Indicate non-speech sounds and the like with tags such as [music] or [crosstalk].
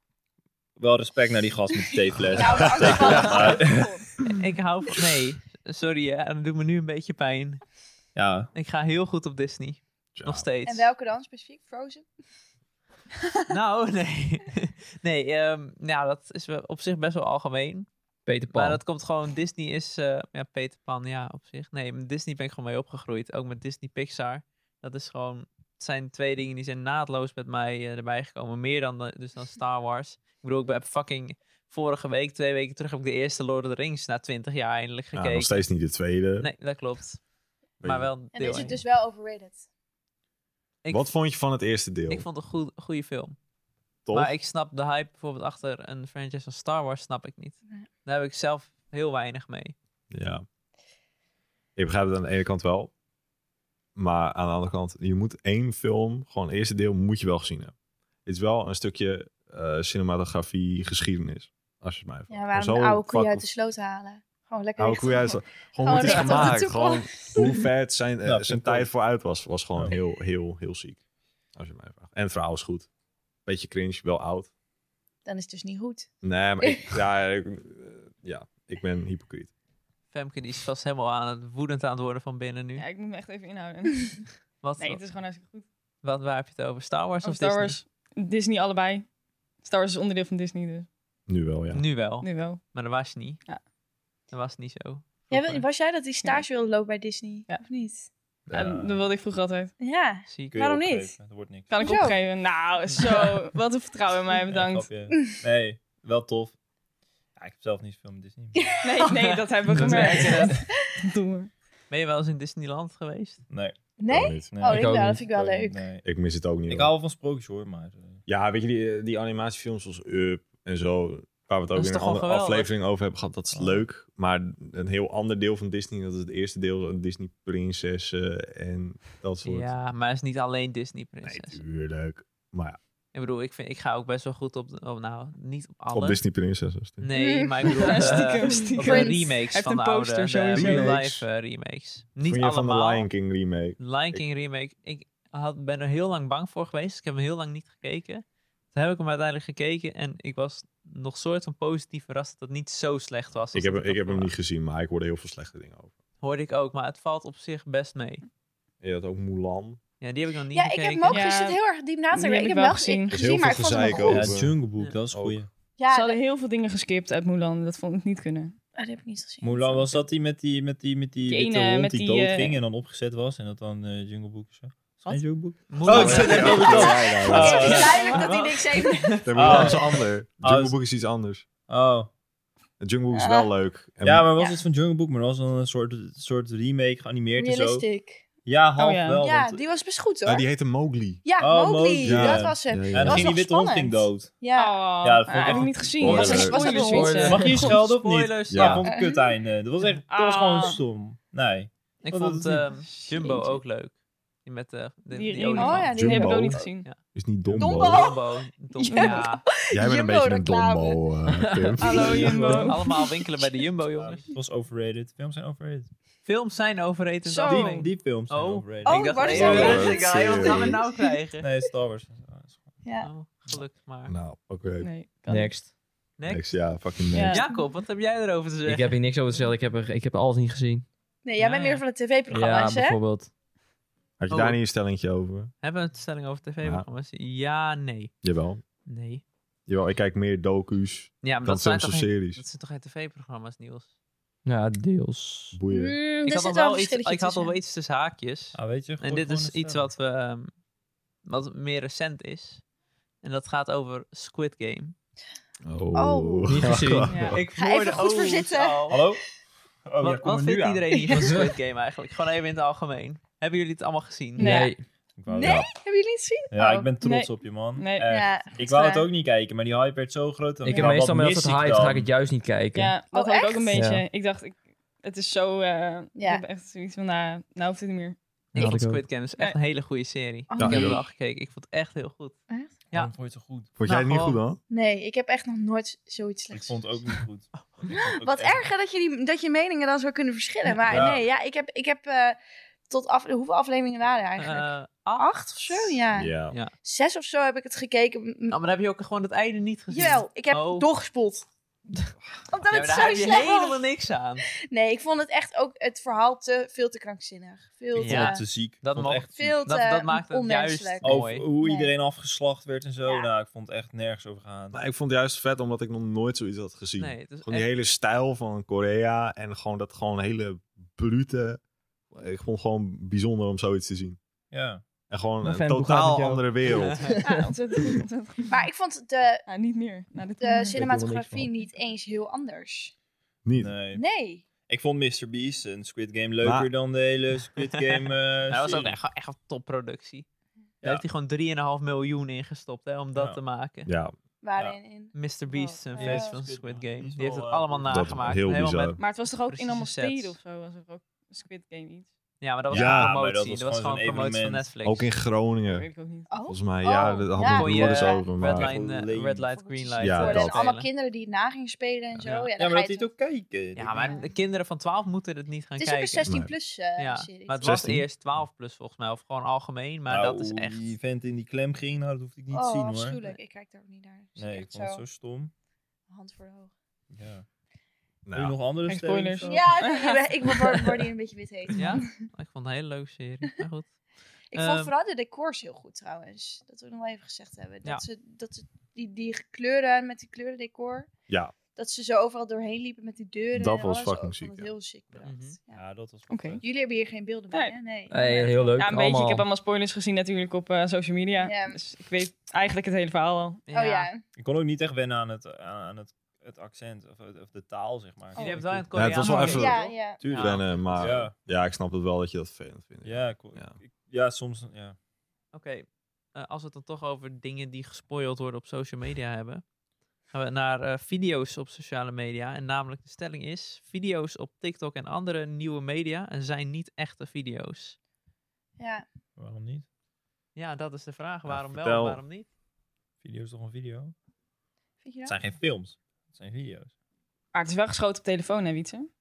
Wel respect naar die gast met de theefles. Ja, [laughs] maar als je Maar- Ik hou van... Nee, sorry, hè, dat doet me nu een beetje pijn. ja, Ik ga heel goed op Disney. Nog steeds. En welke dan specifiek? Frozen? Nou, [laughs] nee. nee, ehm, nou, dat is wel op zich best wel algemeen. Peter Pan. Maar dat komt gewoon, Disney is... eh, ja, Peter Pan, ja, op zich. Nee, met Disney ben ik gewoon mee opgegroeid. Ook met Disney Pixar. Dat is gewoon... Het zijn twee dingen die zijn naadloos met mij eh, erbij gekomen. Meer dan, de- [laughs] dus dan Star Wars. Ik bedoel, ik heb fucking... Vorige week, twee weken terug, heb ik de eerste Lord of the Rings na twintig jaar eindelijk Ja, gekeken. nog steeds niet de tweede. nee, dat klopt. Weet Maar je. wel deel En is één. het dus wel overrated? ik- Wat vond je van het eerste deel? Ik vond het een goe- goede film. Tof? Maar ik snap de hype bijvoorbeeld achter een franchise als Star Wars, snap ik niet. Nee. Daar heb ik zelf heel weinig mee. Ja. Ik begrijp het aan de ene kant wel. Maar aan de andere kant, je moet één film, gewoon het eerste deel, moet je wel gezien hebben. Het is wel een stukje eh, cinematografie, geschiedenis. Als je het mij Ja, vraagt. waarom Zo de oude koeien fuck- uit de sloot halen? Gewoon lekker Oude koeien uit de- [laughs] Gewoon hoe Gewoon het is recht op de gemaakt. Gewoon toekomst. [laughs] hoe ver het zijn, eh, Ja, vind zijn ik ook. tijd vooruit was, was gewoon Ja. heel, heel, heel ziek. Als je het mij vraagt. En het verhaal is goed. Beetje cringe, wel oud. Dan is het dus niet goed. Nee, [laughs] maar ik, ja, ik, eh, ja, ik ben hypocriet. Femke die is vast helemaal aan het woedend aan het worden van binnen nu. Ja, ik moet me echt even inhouden. [laughs] Wat, Nee, het is gewoon hartstikke goed. wat, waar heb je het over? Star Wars Of of Star Disney? Wars, Disney allebei. Star Wars is onderdeel van Disney, dus Nu wel, ja. Nu wel, nu wel. maar dat was niet. Ja. Dat was niet zo. Jij, wil- Vroeger. was jij dat die stage wilde lopen bij Disney? Ja. Of niet? Ja, dat wilde ik vroeger altijd. Ja. Zie ik. kun je Waarom opgeven. niet? Dat wordt niks. Kan ik Hoezo? opgeven? Nou, zo. [laughs] Wat een vertrouwen in mij, bedankt. Ja, grapje. nee, wel tof. Ja, ik heb zelf niet zoveel met Disney. maar- Nee, nee, dat hebben we Dat gemerkt. werkt. [laughs] Doe maar. Ben je wel eens in Disneyland geweest? Nee. Nee? niet. nee Oh, ik ik ook wel. niet. Dat vind ik wel leuk. Nee. Ik mis het ook niet. Ik hoor. hou wel van sprookjes hoor, maar... eh, Ja, weet je, die, die animatiefilms zoals Up en zo, waar we het ook is in een toch wel andere geweldig? aflevering over hebben gehad, dat is Oh. leuk. Maar een heel ander deel van Disney, dat is het eerste deel, eh, Disney prinsessen en dat soort. Ja, maar het is niet alleen Disney nee, Prinses. tuurlijk. Maar ja, ik bedoel, ik, vind, ik ga ook best wel goed op, de- op nou, niet op alle. op Disney prinsessen. is het. Nee, maar ik bedoel, eh, Ja, Mm. [laughs] stiekem, op stiekem. de Prince. remakes heeft van een de poster oude, sowieso. de real Remakes. life eh, remakes. Niet Vond je van de allemaal. Lion King remake? Lion King remake. Ik had, ben er heel lang bang voor geweest. Ik heb hem heel lang niet gekeken. Toen heb ik hem uiteindelijk gekeken en ik was nog soort van positief verrast dat het niet zo slecht was. als Ik heb, dat hem- ik heb had hem niet verwacht. gezien, maar ik hoorde heel veel slechte dingen over. Hoorde ik ook, maar het valt op zich best mee. Je had ook Mulan. Ja, die heb ik nog niet Ja, ik gekeken. heb hem ook Ja. gisteren heel erg diep na te Die denken. heb Ik ik heb wel hem wel gezien, gezien. Er is heel maar ik veel vond hem wel gezeik goed. over. Ja, Jungle Book, dat is Ook. Oh, goed. Ja, Ze hadden dat- heel veel dingen geskipt uit Mulan. Dat vond ik niet kunnen. ah, dat heb ik niet gezien. Mulan was dat die met die, met die, met die, Die witte ene, hond met die, die, eh, doodging en dan opgezet was en dat dan eh, Jungle Book of zo? Is het Wat? geen Jungle Book? Mulan. [laughs] Oh, ik zit echt over dat. Ja, Het Oh, is ja. duidelijk dat hij niks heeft. De Ah. Mulan is ander. Jungle is- Book is iets anders. Oh. Jungle Book is wel leuk. En Ja, maar was Ja. het van Jungle Book, maar dat was dan een soort, soort remake geanimeerd en zo. Realistic. Ja, half Oh, ja. wel. Ja, want- die was best goed hoor. Ah, die heette Mowgli. Ja, Oh, Mowgli. Mowgli, ja. Dat was hem. Ja, ja. en was eh, dan ging die nog witte hond ging spannend. dood. Ja. Oh, Ja, dat vond ik ah, heb echt- ik niet gezien. Oh, dat dat is is- echt was dat spoilers, een hond? Wietse. Mag je hier schelden of niet? Spoilers. Ja. Ja, vond ik kut einde. Dat was echt, dat was gewoon Ah. stom. Nee. Ik Oh, dat vond is niet- ehm, Jumbo Jeetje. ook leuk. Die met eh, de, Die die, ring. olifant. Oh ja, Oh. Die heb ik Jumbo. ook niet gezien. Is niet Dombo. Dombo. Jumbo. Dom- Jumbo. Ja. Jij bent een beetje een Jumbo-reclame. dombo, eh, Tim. Hallo Jumbo. Allemaal winkelen bij de Jumbo, Ja, jongens. het was overrated. Films zijn overrated. Films zijn overrated. Zo. algemeen. Die, die films zijn Oh. overrated. Oh, ik dacht, wat is nee, dat? jongens, Oh, ik ga heel wat gaan we serieus? nou krijgen? Nee, Star Wars. Ah, Ja. Oh, gelukkig maar. Nou, oké. Nee, kan niet. Next. Next. Next, ja, fucking Ja. next. Jacob, wat heb jij erover te zeggen? Ik heb hier niks over te zeggen. Ik heb, er, ik heb alles niet gezien. Nee, jij bent Ja, ja. meer van de Ja, tv-programma's, hè? bijvoorbeeld. Had je Oh. daar niet een stellingje over? Hebben we een stelling over tv-programma's? Ja, nee. Jawel. Nee. Jawel, ik kijk meer docu's Ja, maar dan dat zijn, films toch of geen, series. dat zijn toch geen tv-programma's, Niels? Ja, deels. Boeien. Mm, ik had er al zit wel wel een iets, verschilletje ik had al wel tussen. iets tussen haakjes. Ah, weet je, gooi en dit gewoon eh, is een iets stem. wat, we, ehm, wat meer recent is. En dat gaat over Squid Game. Oh. [laughs] Niet gezien. Ja. Ik Ga even goed ooms verzitten. al. Hallo? Oh, ja, wat kom wat er nu vindt aan. iedereen hier van Squid Game eigenlijk? Gewoon even in het algemeen. Hebben jullie het allemaal gezien? Nee. Nee. Ik Ik wou- Nee? Ja. Hebben jullie het gezien? Ja, Oh. ik ben trots Nee. op je, man. Nee. Echt. Ja, Ik echt wou het waar. ook niet kijken, maar die hype werd zo Ik groot. Ja, heb wat meestal met als mis het ik hype dan? ga ik het juist niet kijken. Ja, dat Oh, had ik ook echt? een beetje. Ja. Ik dacht, ik, het is zo... eh, Ja. Ik heb echt zoiets van, nou, nou hoeft het niet meer. Ik vond ook. Squid Game is echt een hele goede serie. Oh, ik heb nee. het al gekeken. Ik vond het echt heel goed. Echt? Ja. Ik vond het zo [laughs] goed. Vond Nou, jij het niet goed gewoon- dan? Nee, ik heb echt nog nooit zoiets Ik slechts vond het ook niet [laughs] goed. Ik vond het ook Wat echt- erg hè, dat je, die, dat je meningen dan zo kunnen verschillen. Maar Ja. nee, ja, ik heb, ik heb eh, tot af, hoeveel afleveringen waren er eigenlijk? Eh, Acht of zo, ja. Ja. Zes of zo heb ik het gekeken. M- Oh, maar dan heb je ook gewoon het einde niet gezien. Jawel, ik heb Oh. [laughs] doorgespoeld. Omdat Ja, maar het daar zo heb je slecht helemaal was. niks aan. Nee, ik vond het echt ook het verhaal te, veel te krankzinnig. Veel te, Ik vond het te ziek. Ik Dat vond mag- het echt ziek. veel te Dat, dat maakt het onmenselijk. juist Over mooi. hoe Nee. iedereen afgeslacht werd en zo. Ja. Nou, ik vond het echt nergens over gaan. Maar ik vond het juist vet omdat ik nog nooit zoiets had gezien. Nee, het is Gewoon die hele stijl van Korea en gewoon dat gewoon hele brute. Ik vond het gewoon bijzonder om zoiets te zien. Ja. En gewoon Nou, een Fem, hoe gaat het totaal jou? andere [laughs] wereld. [laughs] Ja, Ah, ontzettend goed, ontzettend goed. Maar ik vond de, Ja, niet meer. Nou, dit de is cinematografie niet eens heel anders. Niet. Nee. Nee. Ik vond Mr. Beast en Squid Game leuker Maar- dan de [laughs] hele Squid Game. eh, Nou, dat was ook serie. echt, echt een topproductie. Ja. Daar heeft hij gewoon 3,5 miljoen in gestopt hè, om dat Ja. te maken. Ja, Waarin in. Mr. Beast, Oh, een ja. feest Ja, van Squid Squid Game. Game. Die is Die heeft wel, het eh, allemaal dat is nagemaakt. heel helemaal bizar. met- Maar het was toch ook in Precieze allemaal steden sets. of zo? Was er ook Squid Game iets? Ja, maar dat was Ja, een maar promotie. dat Dat was was, gewoon gewoon zo'n een promotie van evenement. Netflix. ook in Dat Groningen. weet ik ook niet. Oh, Volgens mij, ja, Oh, dat had ja. mijn Kon broer je, eens eh, over. Red, Maar line, eh, Leven. red Light, Green Light. Ja, eh, voor dat. en allemaal spelen. kinderen die het na gingen spelen en zo. Ja. Ja, Ja, dan Ja, ga maar dat je hij het toch- ook kijken. Ja, maar de kinderen van 12 moeten het niet gaan het is ook kijken. een 16 plus eh, ja, serie. maar het was 16. eerst 12 plus volgens mij, of gewoon algemeen, maar Nou, dat is hoe echt... Die vent in die klem ging, nou, dat hoefde ik niet te oh, zien hoor. afschuwelijk. Ik kijk daar ook niet naar. Dus Nee, ik echt vond het zo. zo stom. Hand voor de oog. Ja. Wil je nou, nog andere Geen stellingen? spoilers. of zo? [laughs] Ja, ik ben- ik word, word hier een beetje wit heet. Ja, ik vond het een hele leuke [laughs] serie. Maar goed. Ik vond Ehm. vooral de decors heel goed trouwens. Dat we nog wel even gezegd hebben. Dat Ja. ze, dat ze die, die kleuren met die kleurendecor. Ja. Dat ze zo overal doorheen liepen met die deuren. Dat en was alles. fucking Ik vond ziek, het ja. heel ziek bedacht. Mhm. ja. Ja, dat was Oké. wel vet. Jullie hebben hier geen beelden bij, Nee. hè? Nee. Hey, heel leuk. Ja, een allemaal. beetje. Ik heb allemaal spoilers gezien natuurlijk op eh, social media. Ja. Dus ik weet eigenlijk het hele verhaal al. Oh ja. Ik kon ook niet echt wennen aan het, aan aan het, het accent of, of de taal, zeg maar. Oh. Jullie hebben het wel in het Ja, het was wel Koreaans even- Ja, gekeken, toch? ja. tuurlijk. Ja. wennen, maar ja. Ja. ik snap het wel dat je dat vervelend vindt. Ja, ik- ik- Ja. ja. soms. Ja. Oké, eh, als we het dan toch over dingen die gespoild worden op social media hebben, gaan we naar eh, video's op sociale media. En namelijk de stelling is: video's op TikTok en andere nieuwe media zijn niet echte video's. ja. Waarom niet? Ja, dat is de vraag. Waarom wel vertel. en waarom niet? Video is toch een video? Vind je dat? Het zijn geen films. Het zijn video's. Maar het is wel geschoten op telefoon, hè, Wietse?